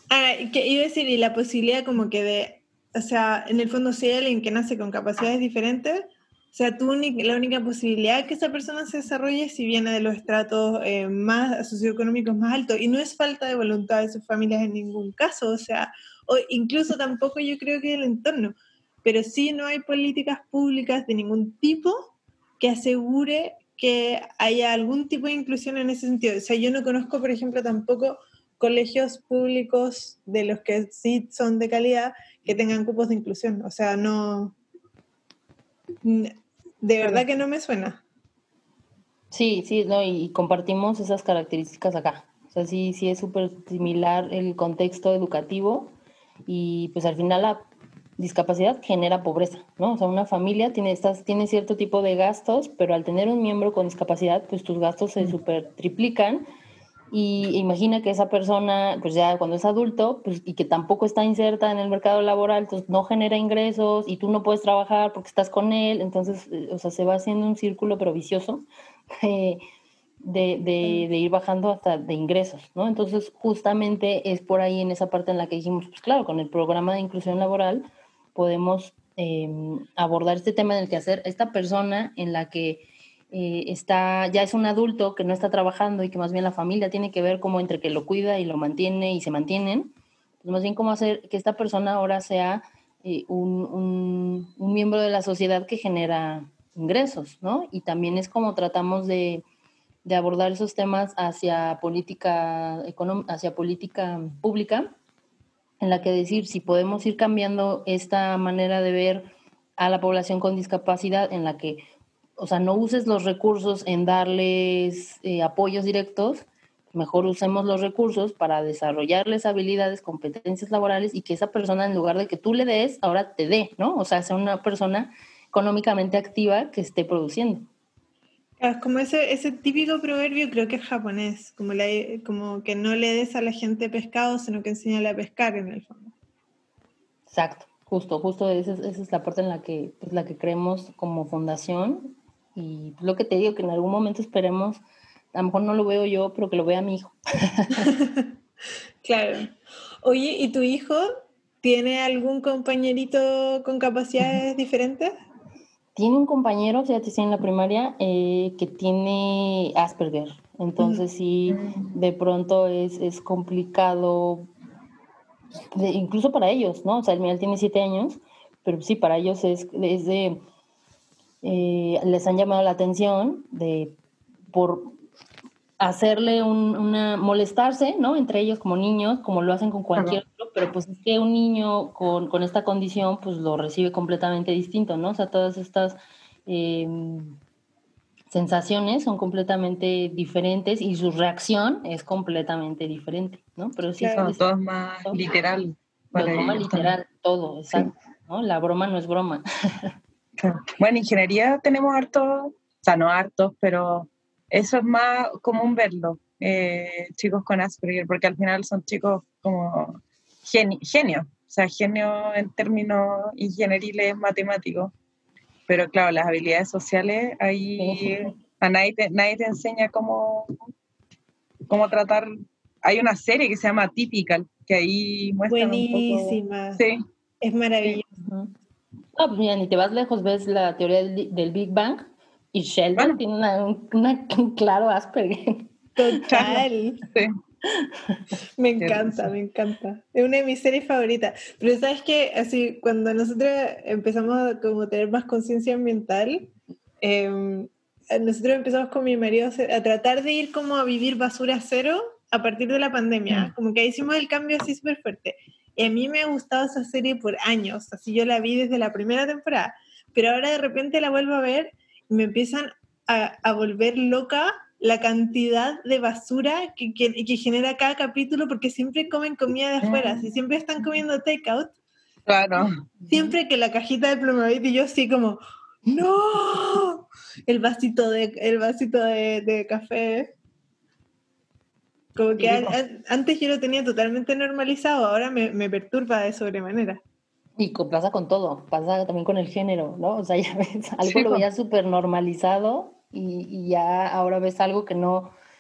Ah, y que iba a decir, y la posibilidad como que de, o sea, en el fondo si hay alguien que nace con capacidades diferentes, sea, tú la única posibilidad que esa persona se desarrolle es si viene de los estratos eh, más socioeconómicos más altos, y no es falta de voluntad de sus familias en ningún caso, o sea, o incluso tampoco yo creo que el entorno, pero sí no hay políticas públicas de ningún tipo que asegure que haya algún tipo de inclusión en ese sentido. O sea, yo no conozco, por ejemplo, tampoco colegios públicos de los que sí son de calidad que tengan cupos de inclusión. O sea, no... De verdad que no me suena. Sí, sí, no, y compartimos esas características acá. O sea, sí, sí es súper similar el contexto educativo y pues al final la discapacidad genera pobreza, ¿no? O sea, una familia tiene, estas, tiene cierto tipo de gastos, pero al tener un miembro con discapacidad, pues tus gastos se super triplican y imagina que esa persona, pues ya cuando es adulto, pues y que tampoco está inserta en el mercado laboral, entonces no genera ingresos y tú no puedes trabajar porque estás con él, entonces, eh, o sea, se va haciendo un círculo pero vicioso de, de, ir bajando hasta de ingresos, ¿no? Entonces, justamente es por ahí en esa parte en la que dijimos, pues claro, con el programa de inclusión laboral podemos eh, abordar este tema del quehacer, esta persona en la que eh, está, ya es un adulto que no está trabajando y que más bien la familia tiene que ver como entre que lo cuida y lo mantiene y se mantienen, pues más bien cómo hacer que esta persona ahora sea eh, un, miembro de la sociedad que genera ingresos, ¿no? Y también es como tratamos de, de abordar esos temas hacia política, hacia política pública, en la que decir si podemos ir cambiando esta manera de ver a la población con discapacidad, en la que o sea, no uses los recursos en darles eh, apoyos directos, mejor usemos los recursos para desarrollarles habilidades, competencias laborales y que esa persona, en lugar de que tú le des, ahora te dé, ¿no? O sea, sea una persona económicamente activa que esté produciendo. Es como ese, ese típico proverbio, creo que es japonés, como, la, como que no le des a la gente pescado, sino que enseñale a pescar en el fondo. Exacto, justo, justo esa es, esa es la parte en la que, pues, la que creemos como fundación y lo que te digo, que en algún momento esperemos, a lo mejor no lo veo yo, pero que lo vea mi hijo. claro. Oye, ¿y tu hijo tiene algún compañerito con capacidades diferentes? Tiene un compañero, fíjate, sí, en la primaria, eh, que tiene Asperger. Entonces sí, de pronto es, es complicado, de, incluso para ellos, ¿no? O sea, el mío tiene siete años, pero sí, para ellos es, es de eh, les han llamado la atención de por hacerle un, una molestarse, ¿no? Entre ellos como niños, como lo hacen con cualquier otro, pero pues es que un niño con, con, esta condición pues lo recibe completamente distinto, ¿no? O sea, todas estas eh, sensaciones son completamente diferentes y su reacción es completamente diferente, ¿no? Pero sí claro, es, todo más literal. Lo toma literal, también. todo, exacto, sí. ¿no? La broma no es broma. Bueno, ingeniería tenemos hartos, o sea, no hartos, pero eso es más común verlo, eh, chicos con Asperger, porque al final son chicos como geni genios, o sea, genio en términos ingenieriles, matemáticos, pero claro, las habilidades sociales, ahí a nadie te, nadie te enseña cómo, cómo tratar, hay una serie que se llama Typical, que ahí muestra Buenísima. Un poco, sí. Es maravilloso. No, pues mira, ni te vas lejos, ves la teoría del, del Big Bang y Sheldon bueno. tiene una, una, un claro Asperger. Total. Sí. Me encanta, me encanta. Es una de mis series favoritas. Pero sabes que así cuando nosotros empezamos a como tener más conciencia ambiental, eh, nosotros empezamos con mi marido a tratar de ir como a vivir basura cero a partir de la pandemia. Como que hicimos el cambio así súper fuerte. Y a mí me ha gustado esa serie por años, así yo la vi desde la primera temporada, pero ahora de repente la vuelvo a ver y me empiezan a, a volver loca la cantidad de basura que, que, que, genera cada capítulo porque siempre comen comida de afuera, si siempre están comiendo takeout. Claro. Siempre que la cajita de Plumavit y yo así como, no, el vasito de, el vasito de, de café. Como que an- an- antes yo lo tenía totalmente normalizado, ahora me, me perturba de sobremanera. Y pasa con todo, pasa también con el género, ¿no? O sea, ya ves, algo Sí, lo veías súper normalizado y, y ya ahora ves algo que no,